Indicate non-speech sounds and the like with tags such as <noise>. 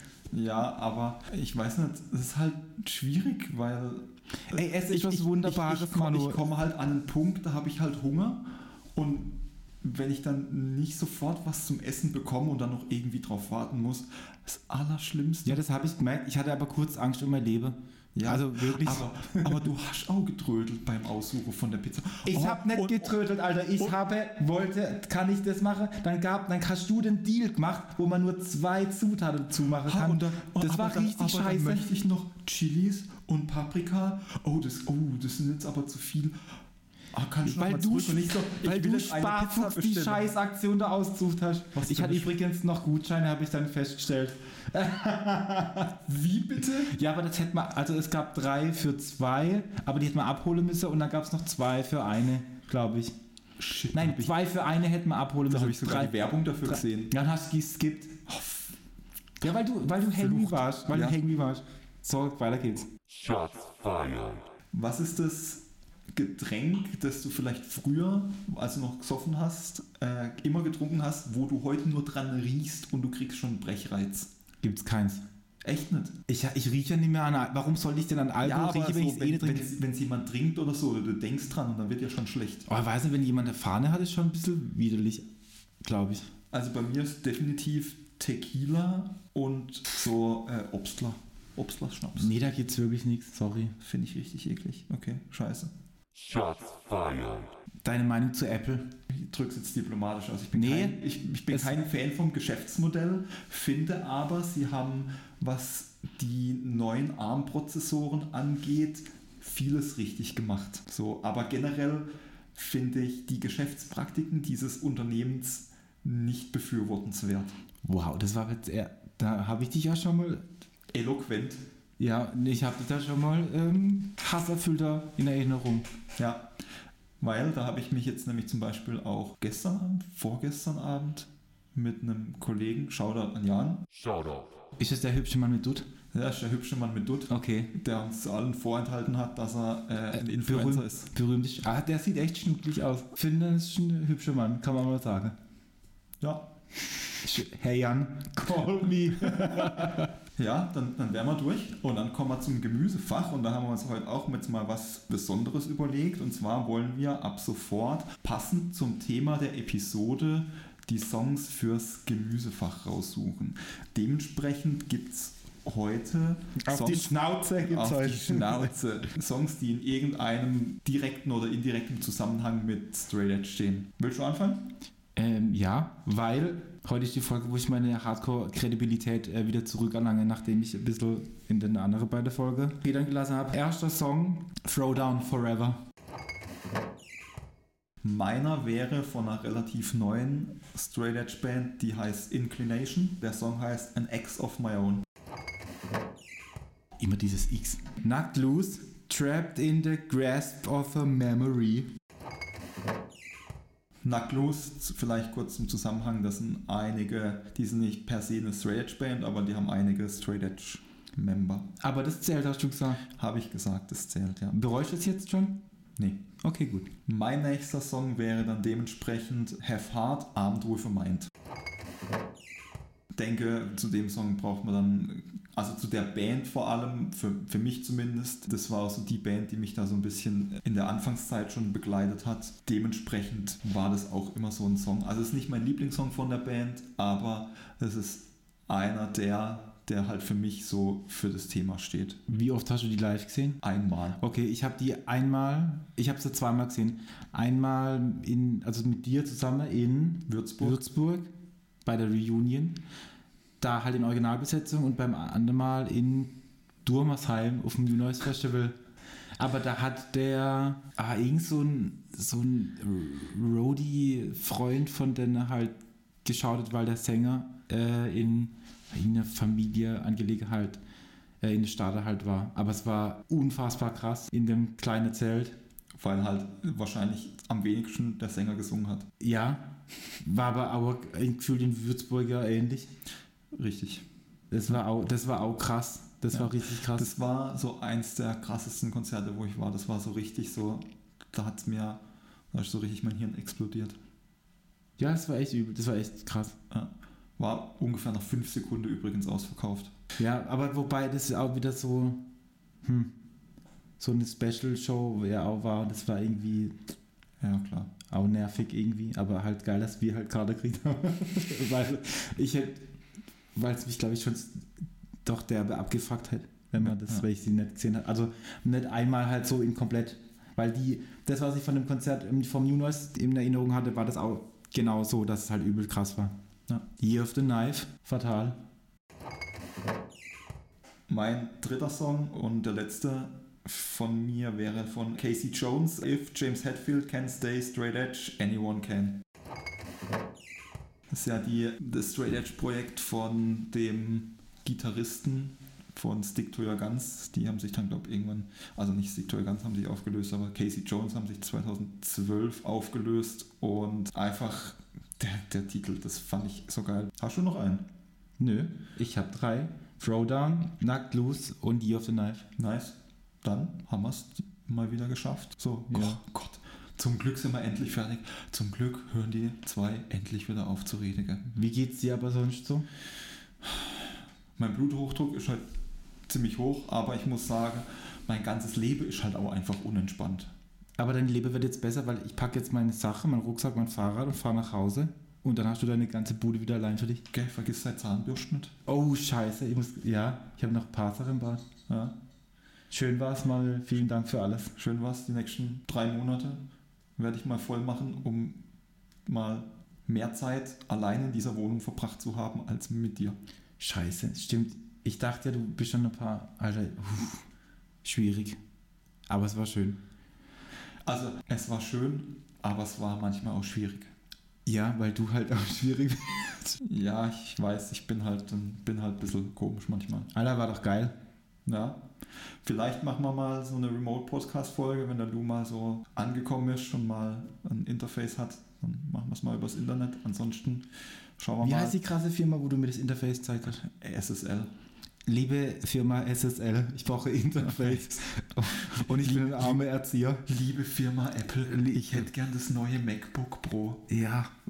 Ja, aber ich weiß nicht. Es ist halt schwierig, weil Ey, es Ich- ist was ich- Wunderbares, ich, ich, komm- Manu. Ich komme halt an einen Punkt, da habe ich halt Hunger und wenn ich dann nicht sofort was zum Essen bekomme und dann noch irgendwie drauf warten muss, das Allerschlimmste. ja, das habe ich gemerkt. Ich hatte aber kurz Angst um mein Leben. Ja, also wirklich. aber, aber du hast auch getrödelt beim Aussuchen von der Pizza. ich Oh, habe nicht und- getrödelt, Alter. Ich und- habe, wollte, kann ich das machen? Dann gab, dann hast du den Deal gemacht, wo man nur zwei Zutaten zumachen Ha, kann. und da, und das aber war dann, richtig aber scheiße. Dann möchte ich noch Chilis und Paprika. Oh, das, oh, das sind jetzt aber zu viel. Ah, kann ich noch Weil mal du, zurück und ich so, ich weil will du jetzt eine Pizza Sparfuchs die bestellen. Scheißaktion da ausgesucht hast. Was ich für hatte eine- übrigens noch Gutscheine, habe ich dann <laughs> festgestellt. Wie bitte? Ja, aber das hätte man, also es gab drei für zwei, aber die hätte man abholen müssen und dann gab es noch zwei für eine, glaube ich. Shit, Nein, hab ich, zwei für eine hätte man abholen da müssen. habe ich sogar drei, die Werbung dafür gesehen. Ja, Dann hast du geskippt. Ja, weil du, weil du hangry warst. Weil Ja. du hangry warst. So, weiter geht's. Shots fired. Was ist das Getränk, das du vielleicht früher, als du noch gesoffen hast, äh, immer getrunken hast, wo du heute nur dran riechst und du kriegst schon Brechreiz? Gibt's keins. Echt nicht. Also, Ich, ich rieche ja nicht mehr an. Al- Warum soll ich denn an Alkohol riechen, wenn ich eh nicht trinke? wenn es jemand trinkt oder so, oder du denkst dran und dann wird ja schon schlecht. Oh, ich weiß nicht, wenn jemand eine Fahne hat, ist schon ein bisschen widerlich, glaube ich. Also bei mir ist definitiv Tequila und so äh, Obstler. Obstler-Schnaps. Nee, da geht's wirklich nichts, sorry. Finde ich richtig eklig. Okay, scheiße. Shots fired. Deine Meinung zu Apple? Ich drück's jetzt diplomatisch aus. Ich bin, Nee, kein, ich, ich bin es- kein Fan vom Geschäftsmodell, finde aber, sie haben, was die neuen ARM-Prozessoren angeht, vieles richtig gemacht. So, aber generell finde ich die Geschäftspraktiken dieses Unternehmens nicht befürwortenswert. Wow, das war jetzt eher. Da habe ich dich ja schon mal. Eloquent. Ja, nee, ich habe dich da schon mal ähm, hasserfüllter in Erinnerung. Ja, weil da habe ich mich jetzt nämlich zum Beispiel auch gestern Abend, vorgestern Abend mit einem Kollegen, Shoutout an Jan, Shut up. Ist das der hübsche Mann mit Dutt? der ist der hübsche Mann mit Dutt, Okay. der uns allen vorenthalten hat, dass er äh, ein Influencer berühmt, ist. Berühmt ist. Ah, der sieht echt schnucklig aus. Finde, das ist ein hübscher Mann, kann man mal sagen. Ja, Hey Jan, call <laughs> me. ja dann, dann wären wir durch und dann kommen wir zum Gemüsefach und da haben wir uns heute auch jetzt mal was Besonderes überlegt und zwar wollen wir ab sofort passend zum Thema der Episode die Songs fürs Gemüsefach raussuchen. Dementsprechend gibt es heute Songs- Schnauze auf die Schnauze. Songs, die in irgendeinem direkten oder indirekten Zusammenhang mit Straight Edge stehen. Willst du anfangen? Ähm, ja, weil heute ist die Folge, wo ich meine Hardcore-Kredibilität äh, wieder zurückerlange, nachdem ich ein bisschen in den anderen beiden Folge Federn gelassen habe. Erster Song, Throwdown Forever. Meiner wäre von einer relativ neuen Straight Edge Band, die heißt Inclination. Der Song heißt An Ex of My Own. Immer dieses X. Nackt Loose, Trapped in the grasp of a memory. Nacklos, z- vielleicht kurz im Zusammenhang, das sind einige, die sind nicht per se eine Straight Edge Band, aber die haben einige Straight Edge Member. Aber das zählt, hast du gesagt. Habe ich gesagt, das zählt, ja. Bereust du es jetzt schon? Nee. Okay, gut. Mein nächster Song wäre dann dementsprechend Have Heart, Armed with a Mind. Denke, zu dem Song braucht man dann, also zu der Band vor allem, für, für mich zumindest, das war so die Band, die mich da so ein bisschen in der Anfangszeit schon begleitet hat. Dementsprechend war das auch immer so ein Song. Also es ist nicht mein Lieblingssong von der Band, aber es ist einer der, der halt für mich so für das Thema steht. Wie oft hast du die live gesehen? Einmal. Okay, ich habe die einmal, ich habe sie zweimal gesehen. Einmal in, also mit dir zusammen in Würzburg. Würzburg bei der Reunion. Da halt in Originalbesetzung und beim anderen Mal in Durmersheim auf dem New Noise Festival. Aber da hat der, ah, irgend so ein, so ein Roadie-Freund von denen halt geschautet, weil der Sänger äh, in irgendeiner Familie Angelegenheit äh, in der Stade halt war. Aber es war unfassbar krass in dem kleinen Zelt. Weil halt wahrscheinlich am wenigsten der Sänger gesungen hat. Ja, war aber auch gefühlt in Würzburger ähnlich. Richtig. Das war auch, das war auch krass. Das Ja. war richtig krass. Das war so eins der krassesten Konzerte, wo ich war. Das war so richtig so, da hat es mir, da ist so richtig mein Hirn explodiert. ja, das war echt übel. Das war echt krass. Ja. War ungefähr nach fünf Sekunden übrigens ausverkauft. Ja, aber wobei das auch wieder so, hm, so eine Special-Show ja auch war. Das war irgendwie Ja, klar. auch nervig irgendwie, aber halt geil, dass wir halt gerade gekriegt haben. <laughs> weil ich hätte, weil es mich, glaube ich, schon doch derbe abgefuckt hätte, wenn man das, Ja. weil ich sie nicht gesehen habe. Also nicht einmal halt so in komplett, weil die, das, was ich von dem Konzert ähm, vom New Noise in Erinnerung hatte, war das auch genau so, dass es halt übel krass war. Ja. Year of the Knife, fatal. Mein dritter Song und der letzte von mir wäre von Casey Jones. If James Hetfield can stay straight edge, anyone can. Das ist ja die, das Straight Edge Projekt von dem Gitarristen von Stick to Your Guns. Die haben sich dann, glaube ich, irgendwann, also nicht Stick to Your Guns haben sich aufgelöst, aber Casey Jones haben sich 2012 aufgelöst und einfach der, der Titel, das fand ich so geil. Hast du noch einen? Nö, ich habe drei. Throwdown, Nackt Loose und Year of the Knife. Nice. Dann haben wir es mal wieder geschafft. So, Ja. oh Gott. Zum Glück sind wir endlich fertig. Zum Glück hören die zwei endlich wieder auf zu reden. Gell? Wie geht's dir aber sonst so? Mein Bluthochdruck ist halt ziemlich hoch, aber ich muss sagen, mein ganzes Leben ist halt auch einfach unentspannt. Aber dein Leben wird jetzt besser, weil ich packe jetzt meine Sache, meinen Rucksack, mein Fahrrad und fahre nach Hause. Und dann hast du deine ganze Bude wieder allein für dich. Gell, vergiss dein Zahnbürsten nicht. Oh, scheiße. Ich muss, ja, ich habe noch ein paar Sachen im Bad. Ja. Schön war's, Manuel. Vielen Dank für alles. Schön war's, die nächsten drei Monate werde ich mal voll machen, um mal mehr Zeit allein in dieser Wohnung verbracht zu haben als mit dir. Scheiße, stimmt. Ich dachte ja, du bist schon ein paar... Alter, uff, schwierig. Aber es war schön. Also, es war schön, aber es war manchmal auch schwierig. Ja, weil du halt auch <laughs> schwierig bist. Ja, ich weiß, ich bin halt, bin halt ein bisschen komisch manchmal. Alter, war doch geil. Ja. Vielleicht machen wir mal so eine Remote-Podcast-Folge, wenn der Lou mal so angekommen ist und mal ein Interface hat. Dann machen wir es mal übers Internet. Ansonsten schauen wir Wie mal. heißt die krasse Firma, wo du mir das Interface zeigt hast? SSL. Liebe Firma SSL, ich brauche Interface. Und ich bin ein armer Erzieher. Liebe Firma Apple, ich hätte gern das neue MacBook Pro. Ja,